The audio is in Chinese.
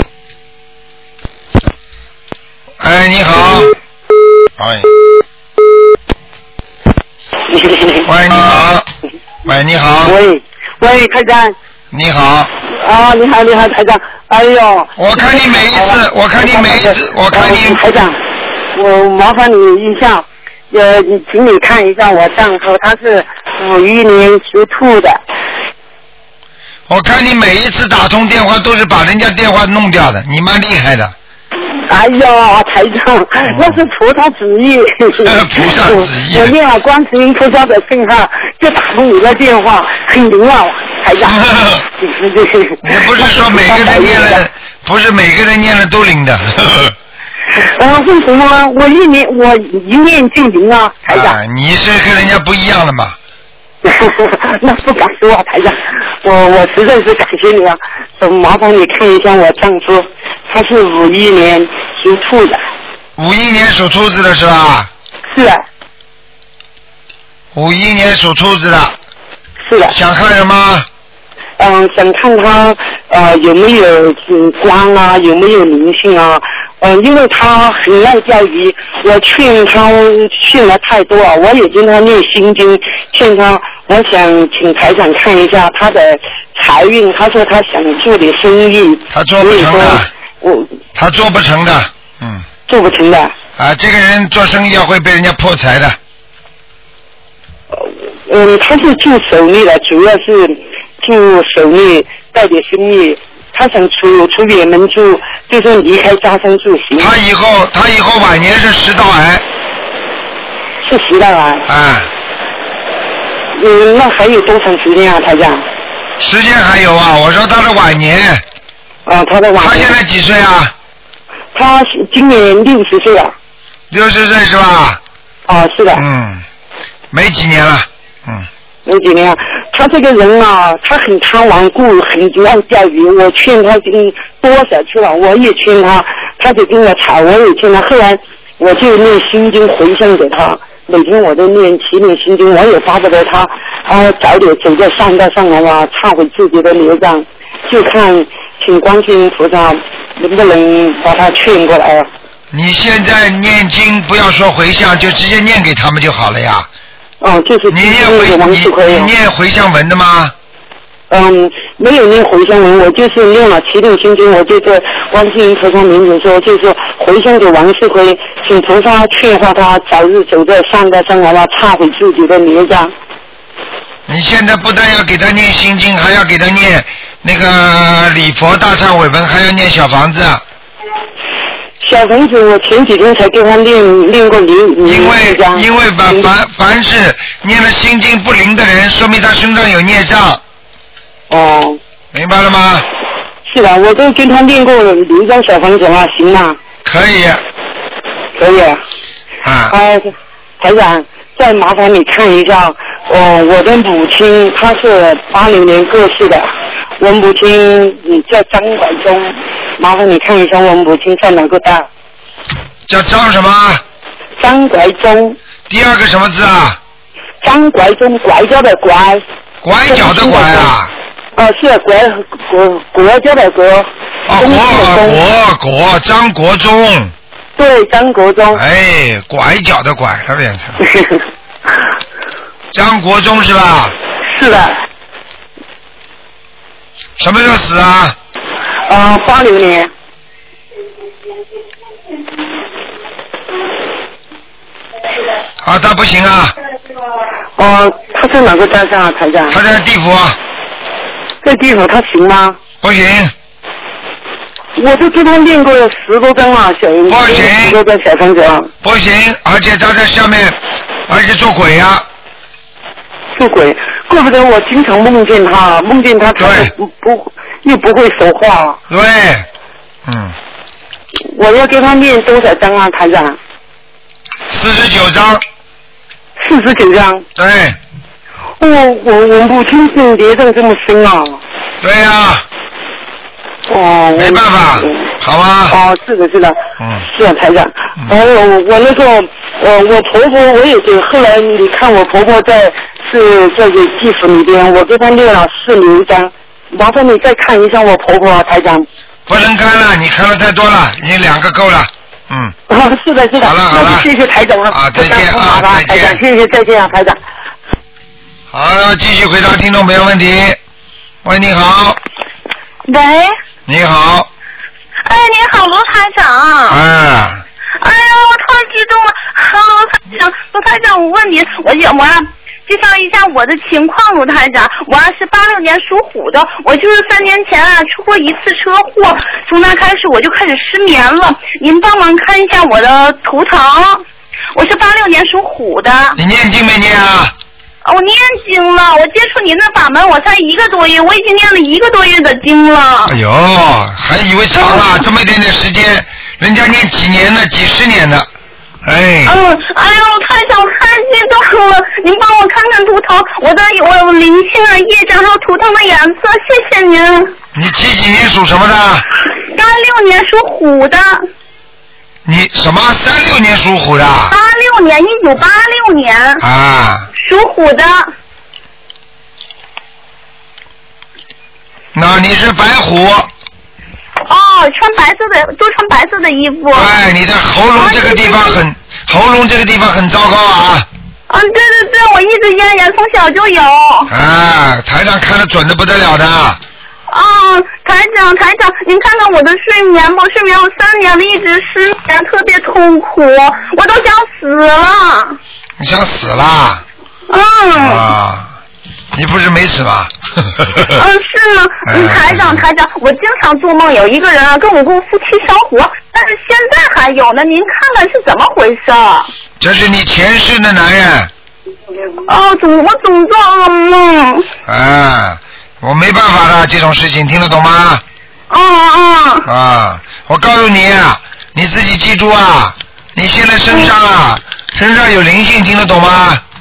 哎，你好，哎，喂，你好，喂，你好，喂，喂，台长，你好，啊，你好，你好，台长，哎呦，哎我看你每一次，我看你每一次，我看你呃，台长，我麻烦你一下，呃，你请你看一下我丈夫，他是五一年属兔的，我看你每一次打通电话都是把人家电话弄掉的，你蛮厉害的，哎呦，台长，那是菩萨旨意，哦菩萨旨意，我念了观世音菩萨的信号，就打通你的电话，很灵啊，台长 你你不是说每个人念哎了，不是每个人念了都灵的，然呃后为什么呢？我一年我一念就灵啊，台长。啊，你是跟人家不一样的嘛， 那不敢说啊，台长，我我实在是感谢你啊，呃麻烦你看一下我丈夫，他是五一年属兔的，五一年属兔子的是吧？是啊，五一年属兔子的，是的，想看什么？嗯，想看他呃有没有嗯光啊，有没有灵性啊？嗯，因为他很爱钓鱼，我劝他劝了太多啊，我也跟他念心经，劝他，我想请台长看一下他的财运，他说他想做点生意，他做不成所以说的，我他做不成的，嗯，做不成的。啊，这个人做生意要会被人家破财的，嗯，他是做手艺的，主要是做手艺，带点生意。他想出出远门住，就是离开家乡住行。他以后哦他以后晚年是食道癌，是时代啊，啊，嗯，那还有多长时间啊，台长？时间还有啊，我说他的晚年，啊，他的晚他年现在几岁啊？他是今年六十岁了。六十岁是吧？啊，是的，嗯，没几年了，嗯，有几年啊。他这个人啊，他很贪玩，故很爱钓鱼。我劝他跟多少次了，我也劝他，他就跟我吵，我也劝他。后来我就念心经回向给他，每天我都念七遍心经，我也发给了他，他早点走在善道上来啊，忏悔自己的孽障，就看请观世音菩萨能不能把他劝过来啊。你现在念经不要说回向，就直接念给他们就好了呀。哦，就是你今念天回的王你素可以你。念回向文的吗？嗯，没有念回向文，我就是念了七六心经，我就在观世音菩萨面前说，就是回向给王世奎，请菩萨劝化他早日走在善道上，让他忏悔自己的孽障。你现在不但要给他念心经，还要给他念那个礼佛大忏悔文，还要念小房子，啊小房子，我前几天才给他念念过零因为零章，因为凡凡凡是念了心经不灵的人，说明他身上有孽障，哦，明白了吗？是的，我都跟他念过零张小房子了，行吗？可以可以啊。啊，哎，台长，再麻烦你看一下，哦，我的母亲她是八零年过世的，我母亲嗯叫张管中，麻烦你看一下我母亲在哪个大？叫张什么？张拐中，第二个什么字啊？张拐中，拐角的拐，拐角的拐啊？哦、是国国国家的国，哦，中国的中，国国国张国忠，对，张国忠。哎，拐角的拐，他变成 张国忠是吧？是的，什么时候死啊？呃，八零年，啊，他不行啊，哦、她在哪个大上啊，台长？他在地府啊在地府她行吗？不行。我都跟他练过了十多张了，小不行十多张小房子啊了，不行，而且他在下面，而且做鬼啊呀、出轨，怪不得我经常梦见他，梦见他他对不不又不会说话，对，嗯，我要给他练多少张啊，台长？四十九章，四十九张。对，我我我母亲是孽障这么深啊！对呀、哦，我没办法，好吧，哦，是的，是的，嗯是啊，台长。嗯还有我那个，呃，我婆婆我也给，后来你看我婆婆在是在这地府里边，我给她念了四零张，麻烦你再看一下我婆婆啊，台长。 不能看了，你看的太多了，已经两个够了，嗯，啊，是的，是的，好了好了那就谢谢台长啊再见啊不麻烦再见台长，谢谢，再见啊，台长。好，继续回答听众朋友问题。喂，你好，喂，哎，你好，你好，罗台长。啊，哎呀，我太激动了！啊，罗台长，罗台长，我问你，我也我要介绍一下我的情况，罗台长，我啊是八六年属虎的，我就是三年前啊出过一次车祸，从那开始我就开始失眠了。您帮忙看一下我的图腾，我是八六年属虎的。你念经没念啊？哦我念经了，我接触您的法门，我才一个多月，我已经念了一个多月的经了哎。呦，还以为长了，这么一点点时间，人家念几年的，几十年的，哎，嗯，哎呦，我太想太激动了！您帮我看看图腾，我的我有灵性啊、业障，还有图腾的颜色，谢谢您。你几几年属什么的？八六年属虎的，你什么？三六年属虎的？八六六年，一九八六年，啊，属虎的。那你是白虎，哦，穿白色的，都穿白色的衣服。哎，你的喉咙这个地方很，喉咙这个地方很糟糕啊嗯，对对对，我一直咽炎，从小就有。啊！台上看得准的不得了的，啊，台长，台长，您看看我的睡眠吧，睡眠我三年了，一直失眠，特别痛苦，我都想死了。你想死啦 嗯，啊！你不是没死吧？嗯，是呢，哎嗯，台长，台长，我经常做梦有一个人啊跟我跟我夫妻生活，但是现在还有呢，您看看是怎么回事儿？这是你前世的男人，哦，总我总做噩梦。啊，我没办法的，这种事情听得懂吗？嗯嗯啊，我告诉你，啊你自己记住啊，你现在身上啊，身上有灵性，听得懂吗？